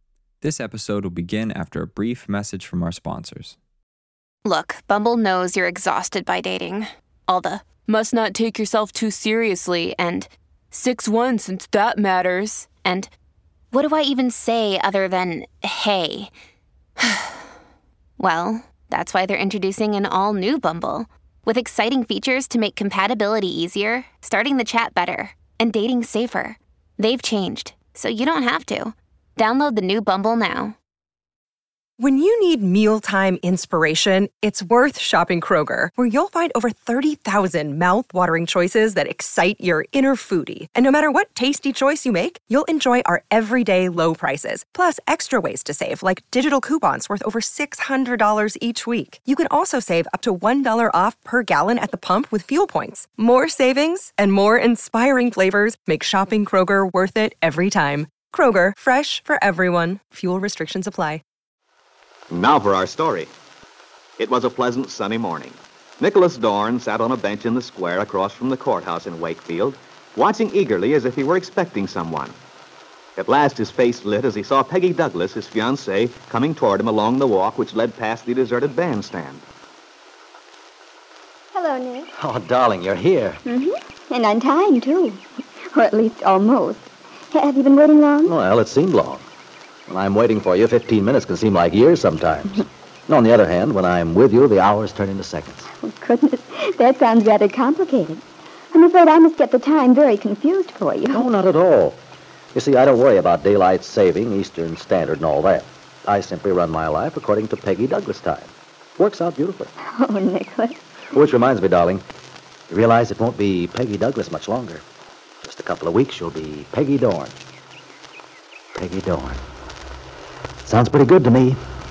This episode will begin after a brief message from our sponsors. Look, Bumble knows you're exhausted by dating. All the must not take yourself too seriously and 6 1 since that matters. And what do I even say other than hey? well, that's why they're introducing an all new Bumble with exciting features to make compatibility easier, starting the chat better, and dating safer. They've changed, so you don't have to. Download the new Bumble now. When you need mealtime inspiration, it's worth shopping Kroger, where you'll find over 30,000 mouthwatering choices that excite your inner foodie. And no matter what tasty choice you make, you'll enjoy our everyday low prices, plus extra ways to save, like digital coupons worth over $600 each week. You can also save up to $1 off per gallon at the pump with fuel points. More savings and more inspiring flavors make shopping Kroger worth it every time. Kroger, fresh for everyone. Fuel restrictions apply. Now for our story. It was a pleasant sunny morning. Nicholas Dorn sat on a bench in the square across from the courthouse in Wakefield, watching eagerly as if he were expecting someone. At last his face lit as he saw Peggy Douglas, his fiancée, coming toward him along the walk which led past the deserted bandstand. Hello, Nick. Oh, darling, you're here. Mm-hmm. And on time, too. Or at least almost. Have you been waiting long? Well, it seemed long. When I'm waiting for you, 15 minutes can seem like years sometimes. And on the other hand, when I'm with you, the hours turn into seconds. Oh, goodness. That sounds rather complicated. I'm afraid I must get the time very confused for you. No, not at all. You see, I don't worry about daylight saving, Eastern Standard, and all that. I simply run my life according to Peggy Douglas time. Works out beautifully. Oh, Nicholas. Which reminds me, darling, you realize it won't be Peggy Douglas much longer. Just a couple of weeks, you'll be Peggy Dorn. Peggy Dorn. Sounds pretty good to me.